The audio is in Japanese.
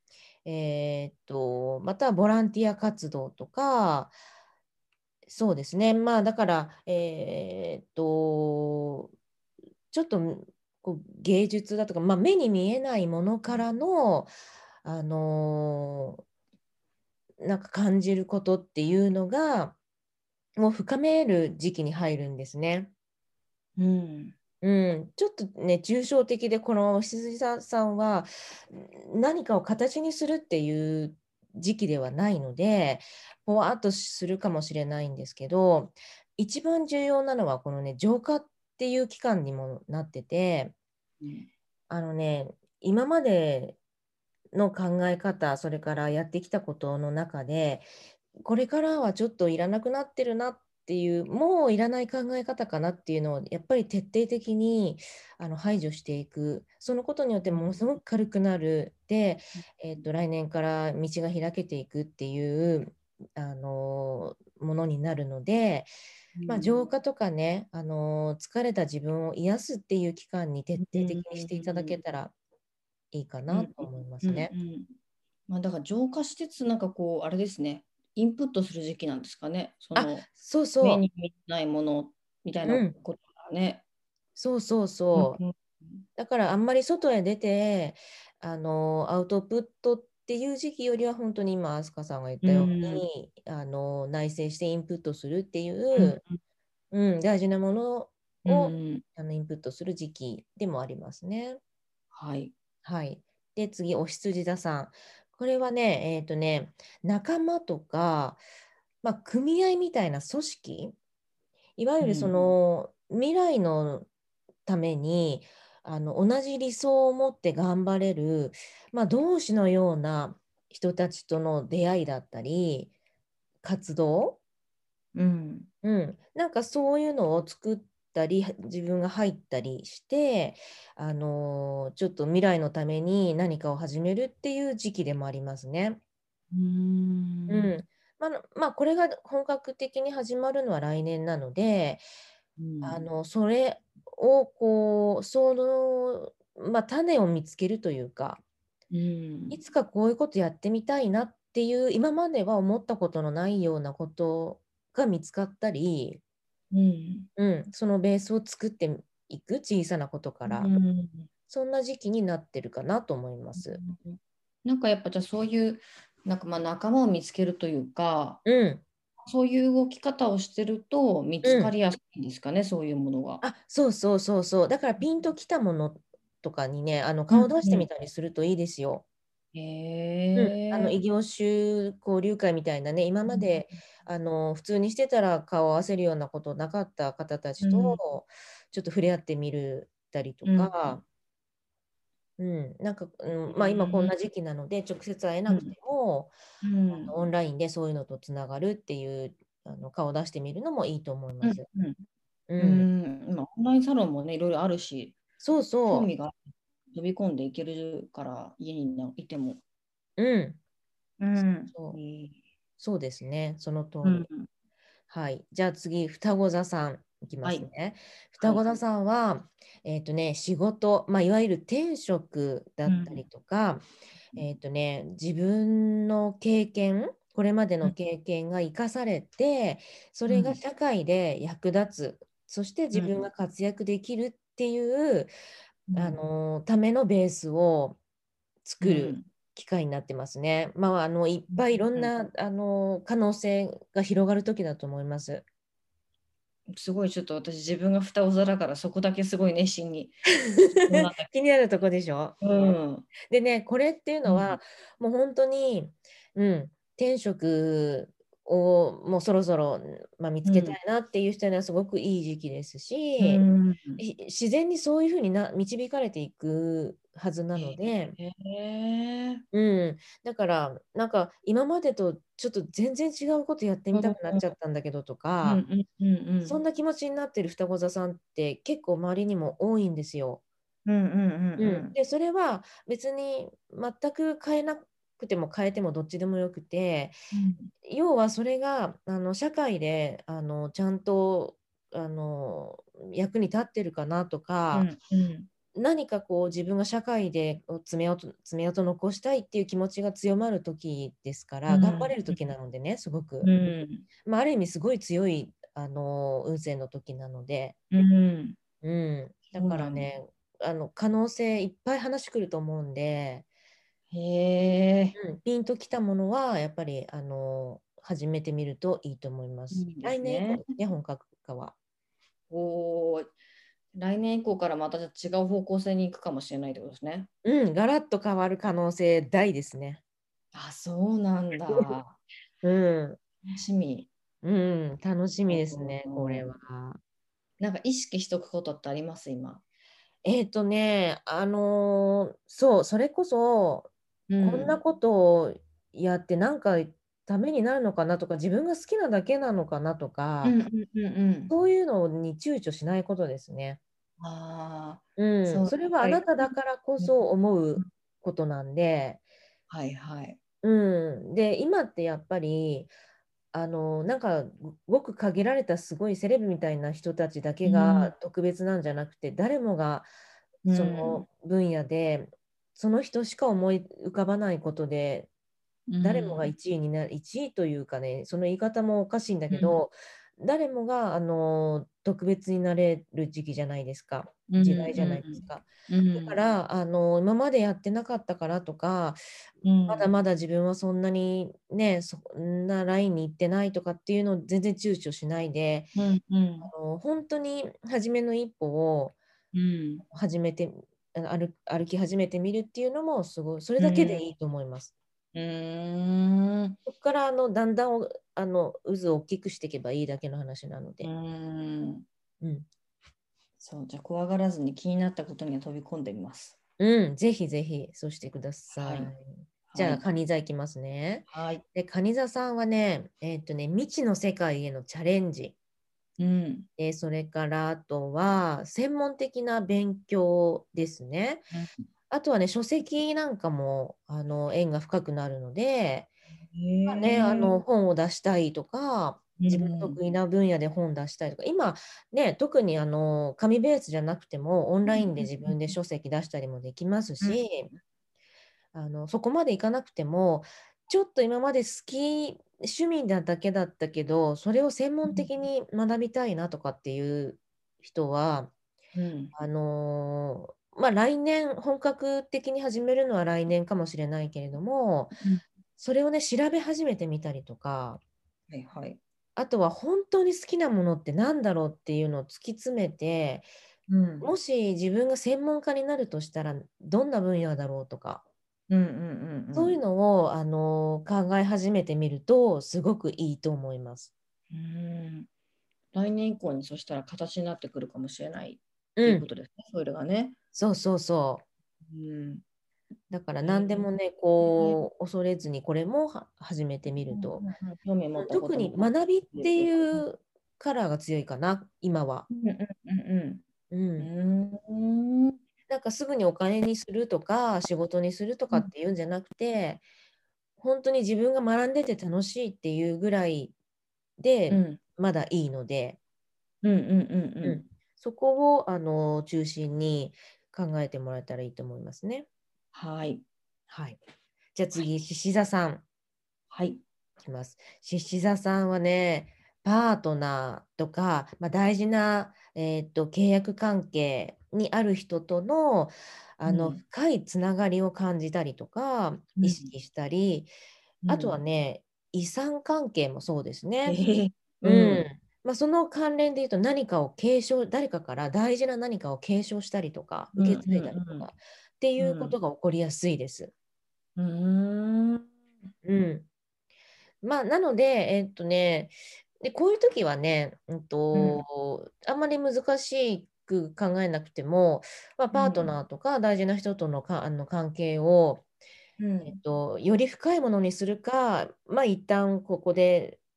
えーっとまたはボランティア活動とか、そうですね、まあだから、えーっとちょっとこう芸術だとか、まあ、目に見えないものからの、あのーなんか感じることっていうのがもう深める時期に入るんですね。うん。うん、ちょっとね抽象的でこのお羊座さんはん何かを形にするっていう時期ではないので、ぽわーっとするかもしれないんですけど、一番重要なのは、このね、浄化っていう期間にもなってて、うんあのね、今までの考え方、それからやってきたことの中で、これからはちょっといらなくなってるなっていう、もういらない考え方かなっていうのを、やっぱり徹底的にあの排除していく、そのことによってものすごく軽くなる、で、えっと来年から道が開けていくっていうあのものになるので、まあ、浄化とかね、あのー疲れた自分を癒すっていう期間に徹底的にしていただけたらいいかなと思いますね。うんうんまあ、だから浄化しつつ、なんかこう、あれですね、インプットする時期なんですかね、そのそうそ目う、に見えないものみたいなことだね。そうそうそう。だからあんまり外へ出て、あのーアウトプットっていう時期よりは本当に今、飛鳥さんが言ったように、あのー内省してインプットするっていう、うん大事なものを、うんうんあのインプットする時期でもありますね。はい。はい。で、次、お羊座さん。これはね、えっ、とね、仲間とか、まあ、組合みたいな組織、いわゆうんるその、未来のために、あの同じ理想を持って頑張れる、まあ、同志のような人たちとの出会いだったり、活動、うん。うん、なんかそういうのを作ったり自分が入ったりして、あのーちょっと未来のために何かを始めるっていう時期でもありますね。うんうんまああのまあ、これが本格的に始まるのは来年なので、うんあのそれをこうその、まあ、種を見つけるというかうんいつかこういうことやってみたいなっていう今までは思ったことのないようなことが見つかったり。うんうん、そのベースを作っていく小さなことから、うんそんな時期になってるかなと思います。なんかやっぱじゃあそういうなんかまあ仲間を見つけるというかうん、そういう動き方をしてると見つかりやすいんですかね、そういうものが。あ、そうそうそうそう。だからピンときたものとかにね、あの顔出してみたりするといいですよ。へうん、え。あの異業種交流会みたいなね、今まで、あの普通にしてたら顔を合わせるようなことなかった方たちと、うんちょっと触れ合ってみるたりとか、うん、なんか、うん、まあ今こんな時期なので直接会えなくても。うん、あのオンラインでそういうのとつながるっていうあの顔を出してみるのもいいと思いうんます。うんうんうん今オンラインサロンもねいろいろあるしそうそ興う、味が飛び込んでいけるから家にいても。うん、うんそういいそうですね、その通うり。んはい、じゃあ次、双子座さんいきますね。はい双子座さんは、えっ、とね、仕事、まあ、いわゆる転職だったりとか、うんえっ、とね、自分の経験、これまでの経験が生かされて、それうがん社会で役立つ、そして自分が活躍できるっていう、うんあのーためのベースを作る。機会になってますね。まあ、あのいっぱいいろんな、あの可能性が広がる時だと思います。うんすごいちょっと私自分が蓋を皿だからそこだけすごい熱心 に。気になるとこでしょうんでねこれっていうのは、もう本当に、うん、転職をもうそろそろ、まあ、見つけたいなっていう人にはすごくいい時期ですし、うんひ自然にそういうふうにな導かれていくはずなので、へえうん、だからなんか今までとちょっと全然違うことやってみたくなっちゃったんだけどとうか、んうんうんうんそんな気持ちになってる双子座さんって結構周りにも多いんですよ。うんうんうんうんでそれは別に全く変えなくても変えてもどっちでもよくて要はそれがあの社会であのちゃんとあの役に立ってるかなとか、うん何かこう自分が社会でこう爪痕爪痕残したいっていう気持ちが強まる時ですから、うん頑張れる時なのでねすごく、うんうんまあ、ある意味すごい強いあの運勢の時なので。うんうん、だそうからなんだね、あの可能性いっぱい話してくると思うんで、へえうん、ピンときたものはやっぱりあの始めてみるといいと思います。いいですね来年以降ね、本格化は。おー来年以降からまたじゃあ違う方向性に行くかもしれないってことですね。うん、ガラッと変わる可能性大ですね。あ、そうなん だ。楽 うん、しみ。うん、楽しみですね、うんこれは。なんか意識しとくことってあります今。えっとね、あのーそう、それこそ、うこんなことをやってなんかためになるのかなとか、自分が好きなだけなのかなとか、うんうんうんうん。そういうのに躊躇しないことですね。あうん、そうそれはあなただからこそ思うことなんで、あ、はいはい。うん、で今ってやっぱりあのなんかごごく限られたすごいセレブみたいな人たちだけうんが特別なんじゃなくて、誰もがその分野で、その人しか思い浮かばないことでうん誰もが1位になる、1位というかねその言い方もおかしいんだけど、誰もがあの特別になれる時期じゃないですか時代じゃないです。か。うんだか、らあの今までやってなかったからとかうんまだまだ自分はそんなにねそんなラインに行ってないとかっていうのを全然躊躇しないでうんうんあの本当に初めの一歩をうん。始めてあの歩歩き始めてみるっていうのもすごいそれだけでいいと思います。うーん。そこからあのだんだんおあの渦を大きくしていけばいいだけの話なので。うんうん、そう、じゃあ怖がらずに気になったことには飛び込んでみます。うん、ぜひぜひそうしてくださはい。いじゃあ、カニ座いきますね。はい。はい。で、カニ座さんはね、えーっとね、未知の世界へのチャレンジ。うん。で、それからあとは、専門的な勉強ですね。あとはね、書籍なんかも、あの、縁が深くなるので、まあね、あの、本を出したいとか、自分の得意な分野で本出したいとか、今、ね、特にあの、紙ベースじゃなくても、オンラインで自分で書籍出したりもできますし、あの、そこまでいかなくても、ちょっと今まで好き、趣味なだけだったけど、それを専門的に学びたいなとかっていう人は、うん。あのーまあ来年本格的に始めるのは来年かもしれないけれども、うんそれをね調べ始めてみたりとかはいはい。あとは本当に好きなものって何だろうっていうのを突き詰めてうんもし自分が専門家になるとしたらどんな分野だろうとか、うんうんうん。そういうのを、あのー考え始めてみるとすごくいいと思います。うん。来年以降にそしたら形になってくるかもしれないとういうこん、とですね、それがね。そうそうそううん。だからへえ何でもねこう恐れずにこれもは始めてみると。興味を持ったことも特に学びっていうカラーが強いかな今は、うんうんう、うんんうん。うーん。なんかすぐにお金にするとか仕事にするとかっていうんじゃなくて本当に自分が学んでて楽しいっていうぐらいうでんまだいいので、うんうんうんうんそこをあの中心に考えてもらえたらいいと思いますね。はい。はい、じゃあ次獅子座さんはい。いきます。獅子座さんはね、パートナーとか、まあ、大事な、えーっと契約関係にある人とのあの、うん深いつながりを感じたりとかうん意識したり、あとはね遺産関係もそうですうん。ね。ええうんまあ、その関連で言うと何かを継承誰かから大事な何かを継承したりとかうん受け継いだりとか、うんうんっていうことが起こりやすいです。うん。ううん。まあ、なので、えっとね、で、こういう時はね、うんと、あんまり難しく考えなくても、まあ、パートナーとか大事な人とのか、あの関係を、ーん。えっと、より深いものにするか、まあ、一旦ここで、